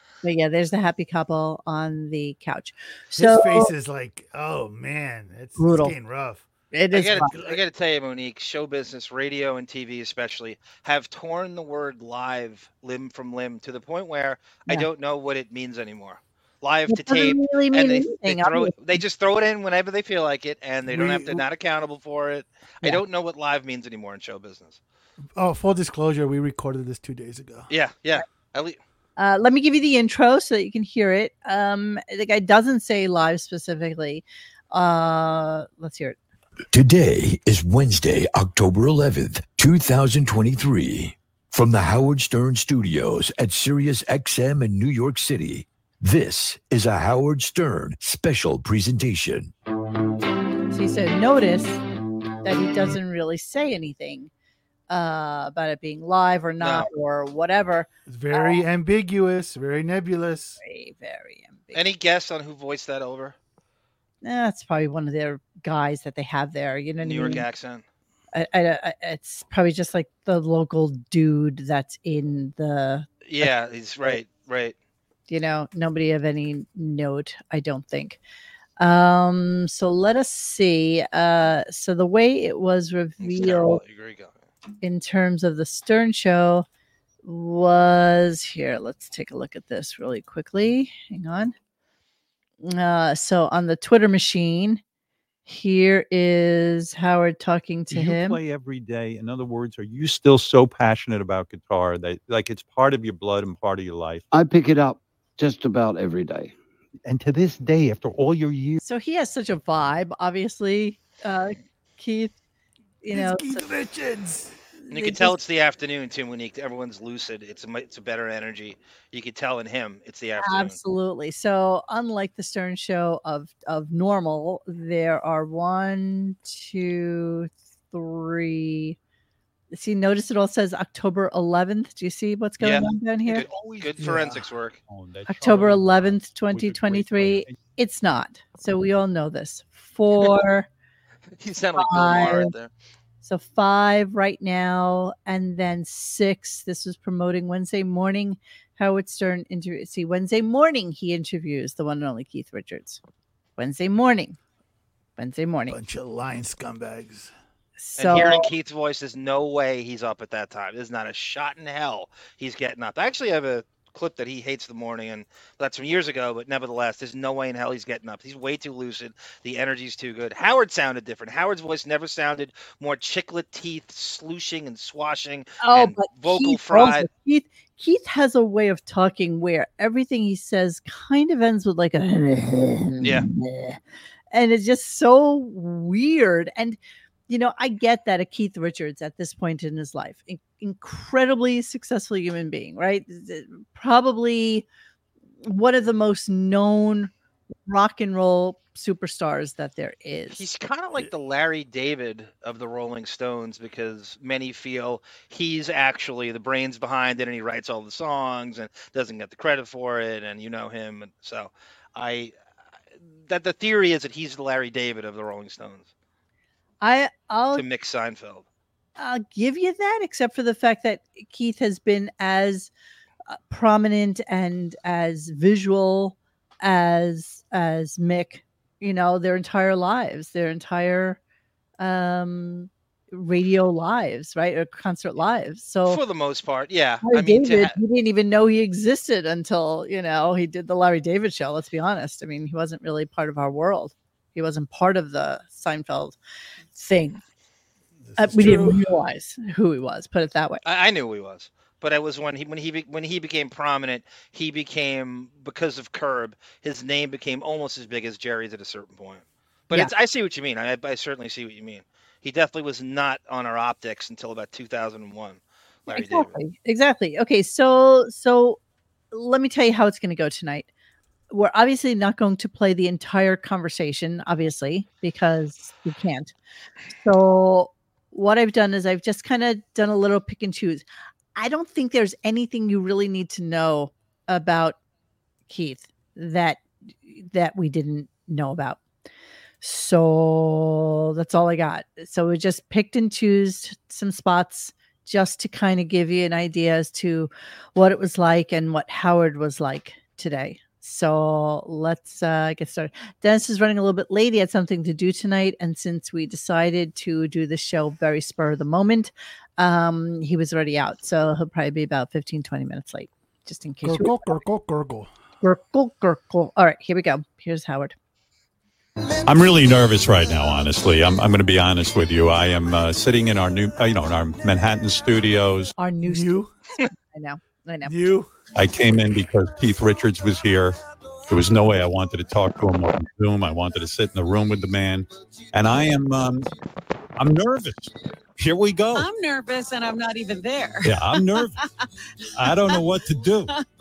But yeah, there's the happy couple on the couch. So His face is like, oh man, it's, Brutal. it's getting rough. it I is. gotta, rough. I gotta tell you, Monique, show business, radio and TV especially, have torn the word live limb from limb to the point where I Yeah. don't know what it means anymore. Live It to doesn't tape, really mean and they, they anything, throw it, obviously. they just throw it in whenever they feel like it, and they don't We- have they're not accountable for it. I Yeah. don't know what live means anymore in show business. Oh, full disclosure, we recorded this two days ago. Yeah, yeah. At least Uh, let me give you the intro so that you can hear it. Um, the guy doesn't say live specifically. Uh, let's hear it. Today is Wednesday, October 11th, 2023. From the Howard Stern Studios at Sirius XM in New York City, this is a Howard Stern special presentation. So he said, notice that he doesn't really say anything uh, about it being live or not or whatever. It's Oh. very ambiguous, very nebulous. Very, very ambiguous. any guess on who voiced that over That's probably one of their guys that they have there. You know, what New I York mean? accent? I, I, I, it's probably just like the local dude that's in the Yeah, he's right, right. you know nobody of any note i don't think um so let us see uh so the way it was He's revealed terrible. Here we go. in terms of the stern show was here let's take a look at this really quickly hang on uh so on the twitter machine here is howard talking to Do you him play every day? In other words, are you still so passionate about guitar that like it's part of your blood and part of your life? I pick it up just about every day. And to this day, after all your years, so he has such a vibe obviously uh keith you know it's so Keith Richards. And you it can tell just- it's the afternoon too, Monique. Everyone's lucid. It's a mu- it's a better energy. You can tell in him it's the afternoon. Absolutely. So, unlike the Stern Show of of normal, there are one, two, three. See, notice it all says October 11th. Do you see what's going Yeah. on down here? Good, good Yeah. forensics work. October 11th, 2023. It's not. So we all know this. Four, He sounded like Bill Maher right there. so five right now, and then six. This was promoting Wednesday morning. Howard Stern interview. See, Wednesday morning he interviews the one and only Keith Richards. Wednesday morning. Wednesday morning. Bunch of lying scumbags. So and hearing Keith's voice, there's no way he's up at that time. There's not a shot in hell he's getting up. I actually have a clip that he hates the morning, and that's from years ago, but nevertheless, there's no way in hell he's getting up. He's way too lucid. The energy's too good. Howard sounded different. Howard's voice never sounded more chiclet teeth, slooshing and swashing. oh, and but vocal Keith fry- also- Keith, Keith has a way of talking where everything he says kind of ends with like a Yeah. Eh, and it's just so weird. And you know, I get that a Keith Richards at this point in his life, in- incredibly successful human being, right? Th- Probably one of the most known rock and roll superstars that there is. He's kind of like the Larry David of the Rolling Stones because many feel he's actually the brains behind it and he writes all the songs and doesn't get the credit for it and you know him and so I that the theory is that he's the Larry David of the Rolling Stones I I'll to Mick Seinfeld. I'll give you that, except for the fact that Keith has been as uh, prominent and as visual as as Mick, you know, their entire lives, their entire um radio lives, right, or concert lives. So For the most part, yeah. Larry I mean, to David, ha- he didn't even know he existed until you know he did the Larry David show. Let's be honest. I mean, he wasn't really part of our world. He wasn't part of the Seinfeld thing This uh, is we true. didn't realize who he was. Put it that way. I, I knew who he was, but it was when he when he be- when he became prominent, he became because of Curb, his name became almost as big as Jerry's at a certain point. But Yeah. it's, I see what you mean. I, I certainly see what you mean. He definitely was not on our optics until about 2001. Larry David. exactly. Exactly. Okay. So so let me tell you how it's going to go tonight. We're obviously not going to play the entire conversation, obviously, because we can't. So what I've done is I've just kind of done a little pick and choose. I don't think there's anything you really need to know about Keith that that we didn't know about. So that's all I got. So we just picked and choose some spots just to kind of give you an idea as to what it was like and what Howard was like today. So let's uh, get started. Dennis is running a little bit late. He had something to do tonight. And since we decided to do the show very spur of the moment, um, he was already out. So he'll probably be about 15, 20 minutes late, just in case. we- Gurgle, gurgle, gurgle. Gurgle, gurgle. All right, here we go. Here's Howard. I'm really nervous right now, honestly. I'm, I'm going to be honest with you. I am uh, sitting in our new, uh, you know, in our Manhattan studios. Our new You, I know. I know. you. I came in because Keith Richards was here. There was no way I wanted to talk to him on Zoom. I wanted to sit in the room with the man, and I am, um, I'm nervous. Here we Oh. go. I'm nervous and I'm not even there. yeah, I'm nervous. I don't know what to do.